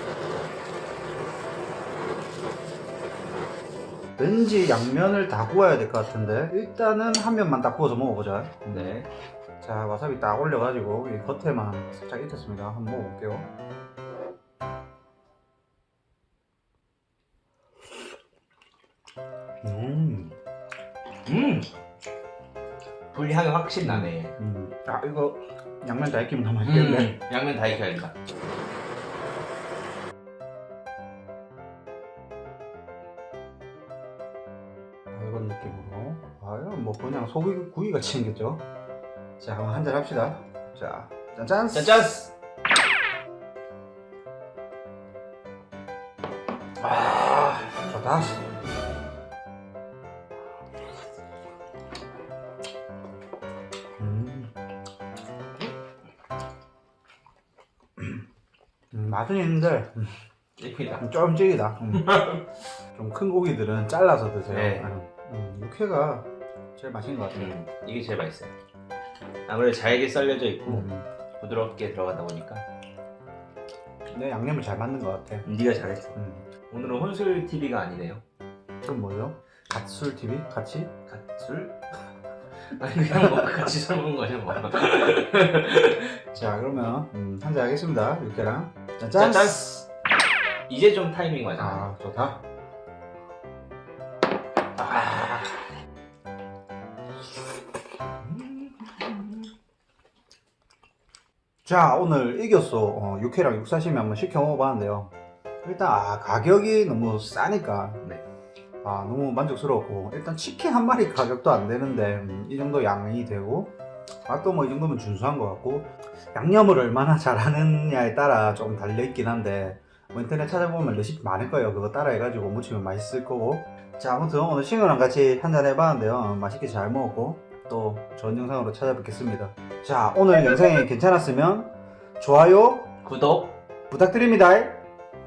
왠지 양면을 다 구워야 될 것 같은데 일단은 한 면만 딱 구워서 먹어보자. 네. 자 와사비 딱 올려가지고 이 겉에만 살짝 익혔습니다. 한번 먹어볼게요. 음, 음. 불 향이 확실히 나네. 음. 아 이거 양면 다 익히면 더 맛있겠네. 음. 양면 다 익혀야 된다. 아, 이런 느낌으로. 아 이건 뭐 그냥 소고기 구이 같이 생겼죠. 자 그럼 한잔 합시다. 자 짠짠. 짠짠. 아 좋다. 음, 맛은 있는데 음, 찝니다. 좀 찌기다. 음. 좀큰 고기들은 잘라서 드세요. 네. 음, 육회가 제일 맛있는 것 같아요. 음. 이게 제일 맛있어요. 아무래도 잘게 썰려져 있고 음. 부드럽게 들어가다 보니까 내 양념을 잘 맞는 것 같아. 네가 잘했어. 음. 오늘은 혼술 TV가 아니네요. 그럼 뭐죠? 갓술 TV? 같이? 갓술? 아니 그냥 뭐 같이 술 먹는 거죠 뭐. 자 그러면 음, 한잔 하겠습니다. 육회랑 짠짠. 짠 짠. 이제 좀 타이밍 맞아. 아 좋다. 아. 자 오늘 이겼어 어, 육회랑 육사시미 한번 시켜 먹어봤는데요 일단 아 가격이 너무 싸니까 네. 아 너무 만족스러웠고 일단 치킨 한 마리 가격도 안 되는데 음, 이 정도 양이 되고 맛도 뭐이 정도면 준수한 것 같고 양념을 얼마나 잘하느냐에 따라 조금 달려있긴 한데 뭐 인터넷 찾아보면 레시피 많을 거예요. 그거 따라 해가지고 무치면 맛있을 거고. 자 아무튼 오늘 싱어랑 같이 한잔 해봤는데요. 맛있게 잘 먹었고 또 좋은 영상으로 찾아뵙겠습니다. 자 오늘 영상이 괜찮았으면 좋아요 구독 부탁드립니다